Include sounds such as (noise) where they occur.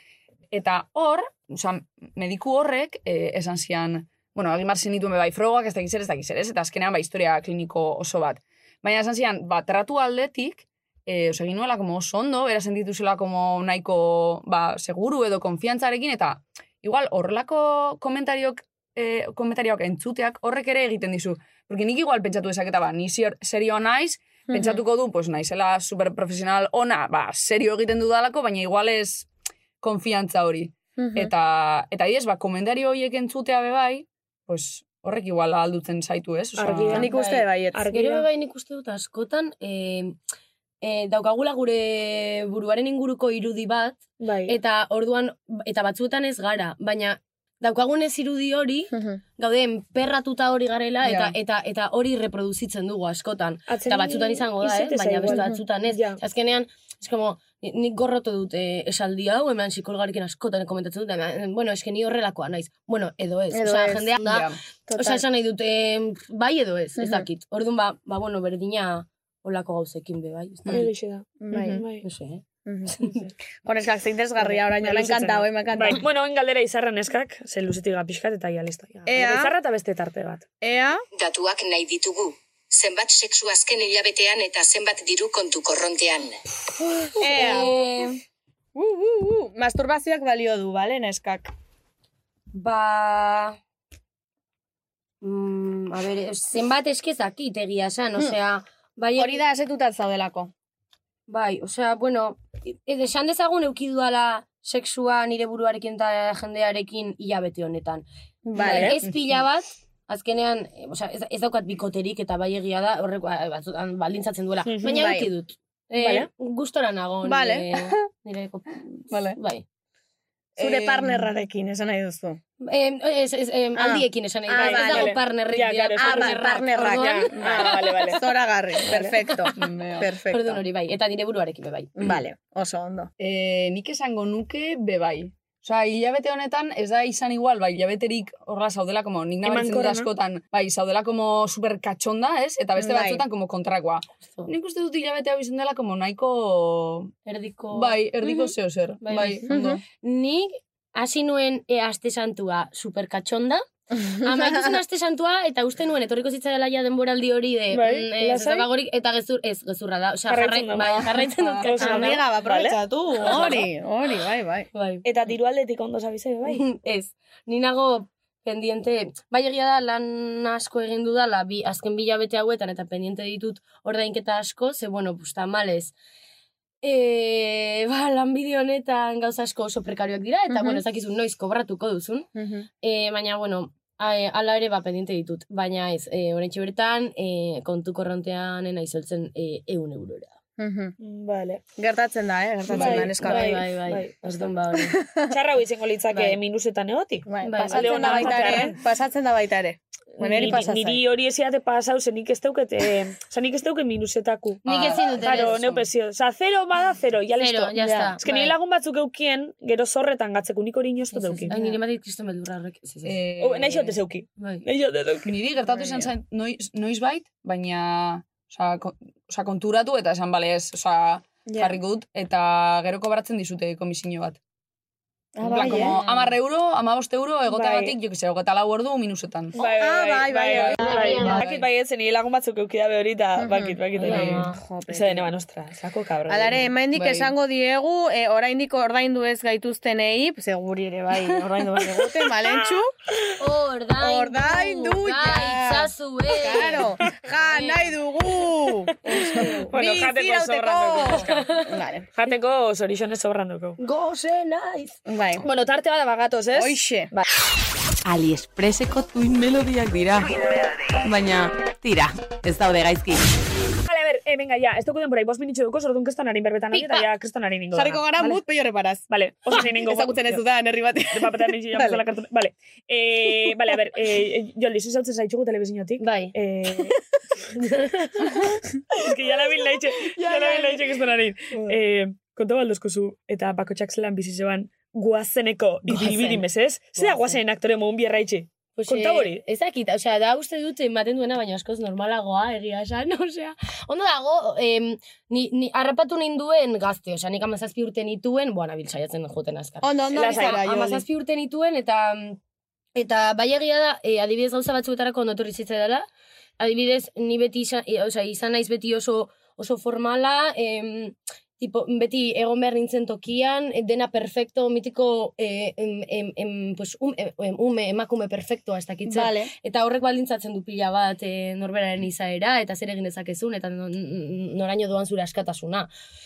Eta hor, osea, mediku horrek, eh, esan zian, bueno, egin behar zenituen bai frogak, ez dakiz zer, ez dakiz zer, ez? Eta azkenean, ba, historia kliniko oso bat. Baina esan zian, ba, tratu aldetik, e, osea, egin nuela como oso ondo, bera sentitu zela como nahiko, ba, seguru edo konfiantzarekin, eta igual horrelako komentariok, e, komentarioak entzuteak horrek ere egiten dizu. Porque nik igual pentsatu dezaketa, ba, ni sier- serio naiz, Mhm. pentsatuko du, pues naizela superprofesional ona, ba, serio egiten dudalako, baina igual ez konfiantza hori. Mhm. Eta, eta adibidez, ba, komentario horiek entzutea be bai, pues horrek igual aldutzen zaitu, ez? Osea, Gero be bai nik uste dut askotan, eh, eh, daukagula gure buruaren inguruko irudi bat, Bai. eta orduan, eta batzuetan ez gara, baina daukagunez irudi hori, gauden perratuta hori garela, Ja. eta, eta, eta hori reproduzitzen dugu askotan. Atzeri eta batzutan izango da, eh? izatez baina beste igual. batzutan ez. Azkenean, ez como, ni- nik gorrotu dut eh, esaldi hau, hemen psikologarekin askotan komentatzen dut, hemen, bueno, eske ni horrelakoa naiz. Bueno, edo ez. Edo Osea, ez, jendea da, ja. Total. osea, esan nahi dut, eh, bai edo ez, ez Mhm. dakit. Orduan, ba, ba bueno, berdina olako gauzekin be, bai. Ez dakit. Horixe da. Bai. Mhm. Bai. No sé. (laughs) Bueno, eskak zein desgarria Bai, orain, me ha encantado, eh, me ha encantado. Bai, bueno, en galdera izarren eskak, zen luzetik gapiskat eta ia listo. Ia. Ea. Izarra eta beste tarte bat. Ea. Datuak nahi ditugu. Zenbat sexu azken hilabetean eta zenbat diru kontu korrontean. Ea. Eh, Uh, uh, uh. Masturbazioak balio du, bale, neskak? Ba... Mm, a ber, zenbat eskezakit egia esan, Hmm. osea... Bai, Hori da asetutat zaudelako. Bai, osea, bueno, edo esan dezagun eukidudala sexua nire buruarekin eta jendearekin hilabete honetan. Vale. Ez pila bat, azkenean, eh, osea, ez, ez daukat bikoterik eta bai egia da, horrek ba- batzutan baldintzatzen duela. Mhm. Baina Bai. eduki dut. Eh, Vale. Gustora nago nire, Vale. (laughs) nire kop- Bai. Zure Em, partnerrarekin, esan nahi duzu. Em, ez, ez, em, Ah. aldiekin esan nahi. Ah, dut. ez vale. dago partnerrik Ja, dira. Ah, claro, ez dago Ah, bai, partnerrak, orduan. ja. (laughs) Ah, vale, vale. Zoragarri, perfecto, perfecto. Orduan hori bai, eta nire buruarekin be bai. Vale, oso ondo. Eh, nik esango nuke bebai. Osea, hilabete honetan ez da izan igual, bai, hilabeterik horra zaudela, como nik nabaritzen dut Emankorra, no? askotan, bai, zaudela como super katxonda, ez? Eta beste Bai. batzuetan como kontrakoa. Nik uste dut hilabete hau izan dela como nahiko... Erdiko... Bai, erdiko Mhm. zeo zer. Bai, ondo. Mhm. Nik hasi nuen e, aste santua (laughs) superkatxonda, amaitu zen aste santua eta uste nuen etorriko zitzaiela ja denboraldi hori de Bai, mm, eh, ez lasai? daukagorik, eta gezur, ez gezurra da, osea jarrai, Jarraitzen da. bai, jarraitzen dut katxonda. Amiga, ba, aprobetsatu, (laughs) hori, hori, bai, bai. Eta diru aldetik ondo zabizei, (laughs) ez, ni nago pendiente, bai egia da lan asko egin dudala, bi, azken bilabete hauetan eta pendiente ditut ordainketa asko, ze bueno, pusta malez. E, ba, lanbide honetan gauza asko oso prekarioak dira, eta Mhm. bueno, ez dakizu noiz kobratuko duzun, E, baina, bueno, a- ala ere ba pendiente ditut. Baina ez, e, orain bertan, e, kontu korrontean ena izoltzen e, eun eurora. Mm, Vale. Gertatzen da, eh? Gertatzen Bai, da, neska. bai, bai, bai. Azten ba hori. Txarra hau izango litzake Bai. minusetan egotik. Bai, Bai, Pasatzen da baita ere, pasatzen da baita ere. Bueno, niri pasa zait. niri hori esiate pasau, ze nik ez dauket, eh, oza, nik ez dauket minusetaku. (laughs) Nik ezin dut ere Claro, eso. neu pesio. Oza, zero bada zero, ja Zero, listo. ya está, Ez que nire bai. lagun batzuk eukien, gero zorretan gatzeko, nik hori inoz dut eukin. eh. Ai, nire batik kriston beldurra horrek. Ez, Bai. ez, Eh. ez. Oh, nahi Bai, xote zeuki. Nahi xote zeuki. Niri gertatu izan zen noiz, noiz bait, baina osea, kon- osea, konturatu eta esan bale ez, osea, Ja. jarriko dut, eta gero kobratzen dizute komisio bat. Ah, En bai, plan, como, eh. amarre euro, amabost euro, egoteagatik, Bai. jo que se, ogeta lau ordu minusetan. Bai, Ah, bai, bai, bai, bai, bai. Bakit bai etzen, nire lagun batzuk eukida behori, eta Mhm. bakit, eh? bakit, hori. Ja. Ez da deneban, ostra, zako kabro. Alare, hemendik Bai. esango diegu, e, oraindik ordaindu ez gaituztenei, seguri ere bai, ordaindu behar digute, malentxu. Ordaindu, eh. Ordaindu, ja. gaitzazue. eh. Claro, ja, Bai. nahi dugu. Bueno, Bi jateko zirauteko. zorran Jateko zorixonez zorran dugu. Goze naiz. Bai. Bueno, tarte bada bagatoz, ez? Hoixe. Bai. AliExpresseko tuin melodiak dira. Baina, tira, ez daude gaizki. Vale, a ver, eh, venga, ya, ez dugu denbora, bost minitxo duko, sortun kestan harin berbetan hori, eta Pipa. ya kestan harin ingo. Jarriko gara vale? mut peio reparaz. Vale, oso zein (laughs) ingo. Ezagutzen ez dudan, herri batean. De papetan nintxi Vale. jamuzela kartu. Vale, eh, vale, a ver, eh, Joldi, zuz hautzen zaitxugu telebizinotik. (laughs) Bai. Eh, es que ya la bin laitxe, ya la bin laitxe kestan harin. Eh, konta baldozkozu, eta bakotxak zelan bizi zeban, guazeneko, Goazen. ibilbidi mesez, zera guazen aktore mogun bierra itxe. Pues, Konta eh, hori. Ez dakit, osea, da uste dut ematen duena, baina askoz normalagoa, egia esan, (laughs) osea. Ondo dago, em, ni, ni, harrapatu ninduen gazte, osea, nik amazazpi urte nituen, buena, bilsaiatzen joten azkar. Oh, Ondo, ondo, Lasai, bizarra, Joli. Hamazazpi urte nituen, eta eta bai egia da, eh, adibidez gauza batzuetarako ondotorri dela, adibidez, ni beti izan, e, osea, izan naiz beti oso, oso formala, em, tipo, beti egon behar nintzen tokian, eh, dena perfecto, mitiko eh, em, em, em, pues, um, em, ume, emakume perfectoa ez dakitza. Vale. Eta horrek baldintzatzen du pila bat eh, norberaren izaera, eta zer egin dezakezun, eta no- n- noraino doan zure askatasuna.